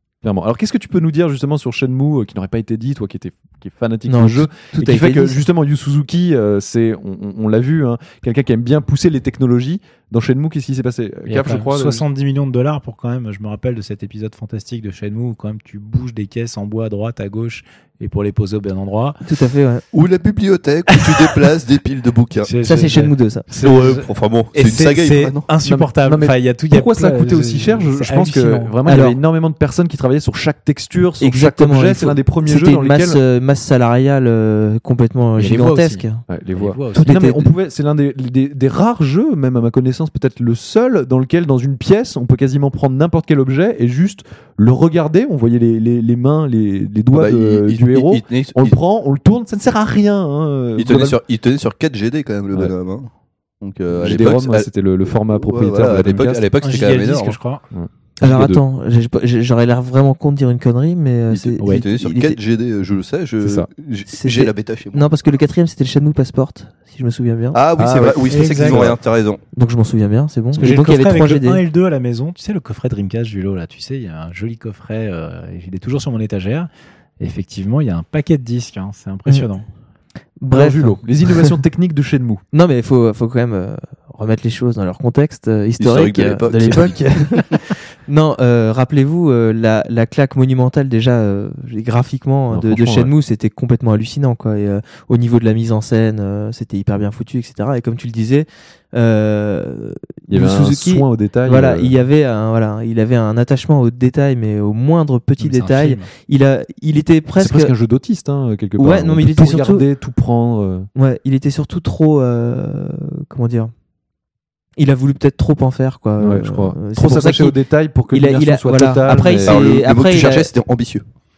Clairement. Alors, qu'est-ce que tu peux nous dire justement sur Shenmue, euh, qui n'aurait pas été dit, toi qui, étais, qui es fanatique Non, du jeu Tout et a qui été fait que dit. justement Yu Suzuki, euh, c'est, on, on- on l'a vu, hein, quelqu'un qui aime bien pousser les technologies. Dans Shenmue, qu'est-ce qui s'est passé Il y a Cap, quand je même crois. 70 millions de dollars pour quand même, je me rappelle de cet épisode fantastique de Shenmue où quand même tu bouges des caisses en bois à droite, à gauche et pour les poser au bon endroit. Tout à fait, ouais. Ou la bibliothèque où tu déplaces des piles de bouquins. Ça, c'est Shenmue 2, ça. C'est- Ouais, enfin bon, Et c'est une c'est- saga. c'est il- non. insupportable. Non, mais- non, mais Enfin, il y a tout, il y a Pourquoi ça a plein- coûté je- aussi cher Je, c'est je pense que hallucinant. vraiment il y Alors- avait énormément de personnes qui travaillaient sur chaque texture, sur Exactement, chaque objet. il C'est faut- l'un des premiers jeux C'était dans une masse, lesquels euh, masse salariale euh, complètement Et les voix gigantesque. Ouais, les Les voix. voix aussi. Tout Non, mais était- on pouvait. C'est l'un des, des- des rares jeux, même à ma connaissance, peut-être le seul dans lequel dans une pièce on peut quasiment prendre n'importe quel objet et juste le regarder. On voyait les, les- les mains, les, les doigts Bah, il- de- il- du il- héros. il tenait- on le il- prend, on le tourne. Ça ne sert à rien. hein, Il tenait globalement. sur, il tenait sur 4 GD quand même le Ouais. bonhomme. hein. Donc euh, à GD-ROM, l'époque, hein, c'était le, le format ouais, propriétaire voilà, de la à l'époque, à Dreamcast. l'époque, Un c'était quand même giga disque, énorme. je crois. Alors les deux. attends, j'ai- j'ai- j'aurais l'air vraiment con de dire une connerie, mais euh, hein. Il c'est. était, ouais, il était sur il 4 était- GD, je le sais, je- C'est ça. j'ai C'était- j'ai la bêta chez moi. Non, parce que le quatrième c'était le Shenmue Passport, si je me souviens bien. Ah oui, Ah c'est vrai, ouais. oui, je pensais qu'ils ont Exact. rien, t'as raison. Donc je m'en souviens bien, c'est bon. Parce que Et j'ai le donc il y coffret avait 3 avec le 1 GD. et le 2 à la maison. Tu sais, le coffret Dreamcast, Julo, là, tu sais, il y a un joli coffret. euh, il est toujours sur mon étagère. Et effectivement, il y a un paquet de disques. hein, c'est impressionnant. Mmh. Alors, Bref, Julo, les innovations techniques de Shenmue. non mais il faut, faut quand même euh, remettre les choses dans leur contexte euh, historique, Historique de euh, l'époque. de l'époque. non, euh, rappelez-vous euh, la, la claque monumentale déjà euh, graphiquement Non, de, de franchement, Shenmue, c'était complètement hallucinant quoi. Et, euh, au niveau de la mise en scène, euh, c'était hyper bien foutu, etc. Et comme tu le disais, euh, Il y avait Yu un Suzuki, soin au détail. Voilà, euh, il y avait un voilà, il avait un attachement au détail, mais au moindre petit Mais c'est un détail. film. Il a, il était C'est presque, presque un jeu d'autiste, hein, quelque part. Ouais, non, mais il peut était tout surtout- regarder, tout prendre. euh. ouais, il était surtout trop, euh, comment dire, il a voulu peut-être trop en faire quoi. Ouais, Euh, je crois. c'est Trop pour ça s'attacher qu'il- au détail pour que il a- il a- l'immersion soit voilà. totale. Après, il mais- s'est- Alors, le, le après, mot que il tu a- cherchais, c'était ambitieux.